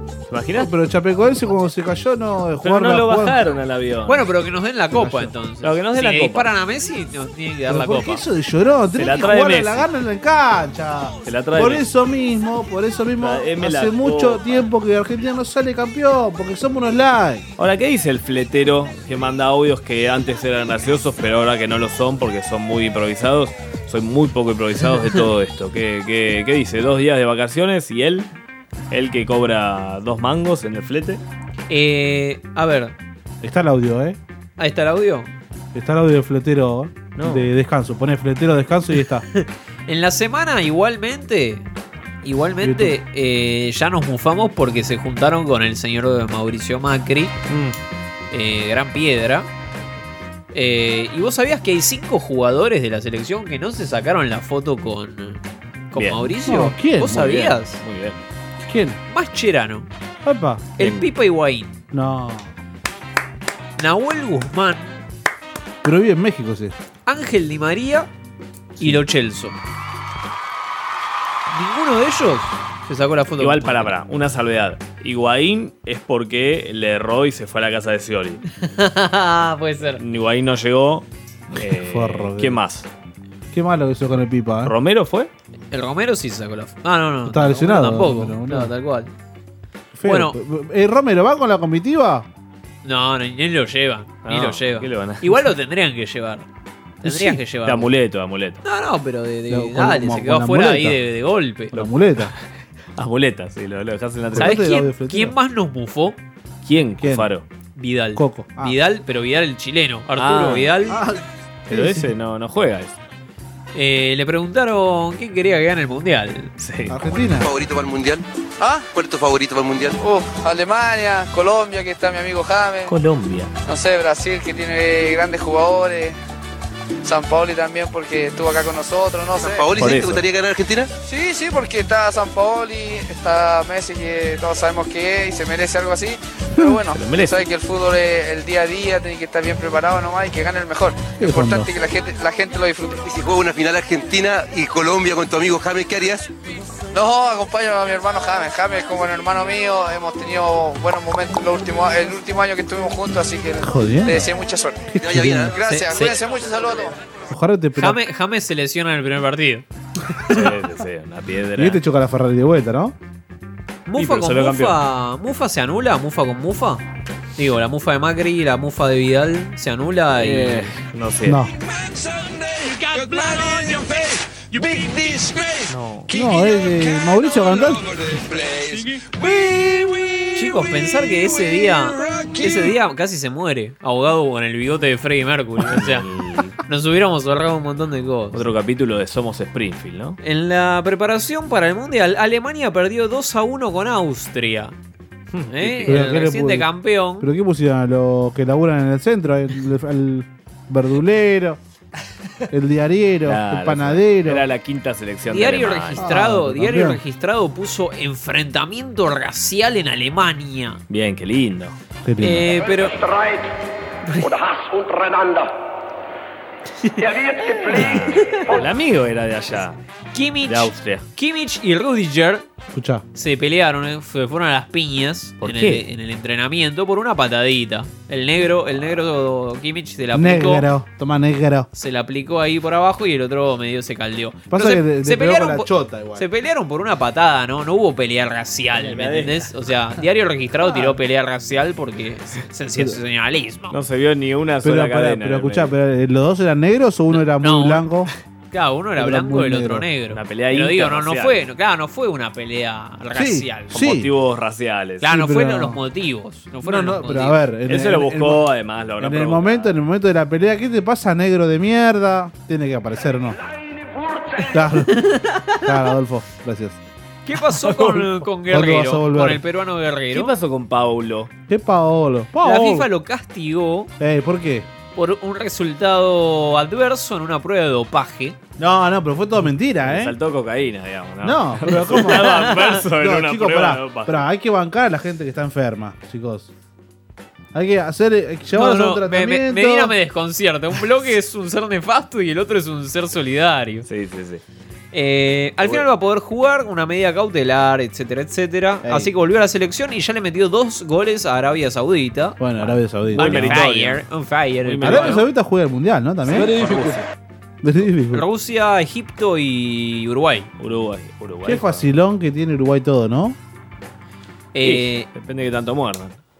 ¿Te imaginas? Pero Chapecoense cuando se cayó no eh, Pero jugaron no a lo jugar- bajaron al avión. Bueno, pero que nos den la copa entonces. Claro, que nos den si la le copa. disparan a Messi, nos tienen que dar Pero la ¿por copa. qué eso de llorón? Tenés la que trae jugar a Messi. la gana en la cancha. Se la trae por Messi. eso mismo, por eso mismo, Traeme la hace mucho copa. tiempo que Argentina no sale campeón, porque somos unos likes. Ahora, ¿qué dice el fletero que manda audios que antes eran graciosos, pero ahora que no lo son porque son muy improvisados? Soy muy poco improvisados de todo esto. ¿Qué, qué, qué dice? ¿Dos días de vacaciones y él? ¿El que cobra dos mangos en el flete? Eh, a ver, Está el audio, ¿eh? ahí está el audio. Está el audio del fletero No. de descanso. Poné fletero descanso y está. En la semana igualmente, igualmente eh, ya nos mufamos porque se juntaron con el señor Mauricio Macri, eh, Gran Piedra. Eh, y vos sabías que hay cinco jugadores de la selección que no se sacaron la foto con, con Bien. Mauricio. No, ¿quién? ¿Vos Muy bien, sabías? Muy bien. ¿Quién? Mascherano, Epa. el Pipa Higuaín, No. Nahuel Guzmán, Pero vive en México, sí. Ángel Di María y Lo Celso. Ninguno de ellos se sacó la foto Igual, con para, para, una salvedad. Higuaín es porque le erró y se fue a la casa de Scioli. Puede ser. Higuaín no llegó. Eh, forro que- ¿Quién más? Qué malo que hizo con el pipa, ¿eh? ¿Romero fue? El Romero sí se sacó la foto. Ah, no, no. Estaba no, lesionado, Tampoco. Romero, no, boludo. tal cual. Feo. Bueno. Eh, Romero, ¿va con la comitiva? No, no, ni lo lleva. ni No, lo lleva. Ah, ¿qué le van a- Igual lo tendrían que llevar. Tendrían Sí, que De llevar. amuleto, de amuleto. No, no, pero de, de- No, con- dale, como- se quedó con la afuera ahí muleta. de, de golpe. La muleta. Amuletas, sí, lo, lo dejás en la ¿Sabés tele. quién, quién más nos bufó? ¿Quién? Cufaro. Vidal. Coco. Vidal, pero Vidal el chileno. Arturo Ah. Vidal. Pero ese no, no juega. ese. Eh, le preguntaron quién quería que gane el mundial. Argentina. favorito para el mundial? ¿Ah? ¿Cuál es tu favorito para el mundial? Uf, Alemania, Colombia, que está mi amigo James. Colombia. No sé, Brasil, que tiene grandes jugadores. San Paoli también, porque estuvo acá con nosotros, no sé. ¿San Paoli Por sí te eso. gustaría ganar Argentina? Sí, sí, porque está San Paoli, está Messi, que todos sabemos que es y se merece algo así. Pero bueno, Se lo merece. sabes que el fútbol es el día a día, tiene que estar bien preparado nomás y que gane el mejor. Qué Lo importante fondo. es que la gente, la gente lo disfrute. Y si juega una final Argentina y Colombia con tu amigo James, ¿qué harías? No, acompaño a mi hermano James. James es como un hermano mío. Hemos tenido buenos momentos los últimos- el último año que estuvimos juntos, así que Jodiendo. le deseo mucha suerte. Qué Que vaya bien, ¿eh? Gracias, Se- cuídense se- mucho, saludos a todos. Ojalá te pero- James, James se lesiona en el primer partido. una piedra. Y te choca la Ferrari de vuelta, ¿no? Mufa pero con salió Mufa. ¿Mufa se anula? ¿Mufa con Mufa? Digo, la mufa de Macri y la mufa de Vidal se anula y. Eh, no sé. No. No, es de Mauricio Gandalf. Chicos, pensar que ese día. Ese día casi se muere, ahogado con el bigote de Freddie Mercury. O sea, nos hubiéramos ahorrado un montón de cosas. Otro capítulo de Somos Springfield, ¿no? En la preparación para el Mundial, Alemania perdió 2 a 1 con Austria. ¿Eh? Pero, ¿qué El le reciente pude- campeón. ¿Pero qué pusieron? ¿A los que laburan en el centro? El, el verdulero, el diariero, Claro, el panadero. Era la quinta selección Diario de Alemania. registrado, Ah, diario campeón. registrado puso enfrentamiento racial en Alemania. Bien, qué lindo. Eh, pero El amigo era de allá, Kimmich, de Austria. Kimmich y Rudiger Escucha. se pelearon, eh, se fueron a las piñas en, qué? El, en el entrenamiento por una patadita. El negro, el negro Kimmich se la aplicó. Negro, toma negro. Se la aplicó ahí por abajo y el otro medio se caldeó. Pasa Pero que se, te- te se pegó pelearon con la por, chota igual. se pelearon por una patada, ¿no? No hubo pelea racial, ¿me entendés? O sea, Diario Registrado tiró pelea racial porque se- sensacionalismo. No se vio ni una Pero, sola pará, cadena. en pero el escuchá, pero, eh, ¿los dos eran negros o uno era muy blanco? Claro, uno era Pero blanco muy y el negro. otro negro. Una pelea Pero digo, no, no interracial. fue, no- claro, no fue una pelea racial. Con motivos raciales. Claro, no Sí, fueron pero- los motivos. No fueron los pero motivos. a ver, en- Eso lo buscó, además, lo habrá En el provocado. momento, en el momento de la pelea, ¿qué te pasa, negro de mierda? Tiene que aparecer, ¿no? Claro, Claro, Adolfo, gracias. ¿Qué pasó con, con ¿Cuándo vas a Guerrero? volver? Con el peruano Guerrero. ¿Qué pasó con Paulo? ¿Qué Paolo? La Paolo. FIFA lo castigó Ey, ¿por qué? por un resultado adverso en una prueba de dopaje. No, no, pero fue todo mentira, ¿eh? Saltó cocaína, digamos. No, pero ¿cómo? Estaba adverso en No, una chicos, prueba pará, de dopaje. pará, hay que bancar a la gente que está enferma, chicos. Hay que hacer, hay que llevarlos No, a un no, me, me, tratamiento. Medina me desconcierta. Un bloque es un ser nefasto y el otro es un ser solidario. Eh, Sí, sí, sí. al final va a poder jugar una medida cautelar, etcétera, etcétera. Ey. Así que volvió a la selección y ya le metió dos goles a Arabia Saudita. Bueno, Arabia Saudita. On meritorio. fire, on fire. el Arabia peruano. Saudita juega el mundial, ¿no? También. Sí, very difficult. Very difficult. Rusia, Egipto y Uruguay. Uruguay, Uruguay. Qué facilón que tiene Uruguay todo, ¿no? Eh, depende de qué tanto muerdan.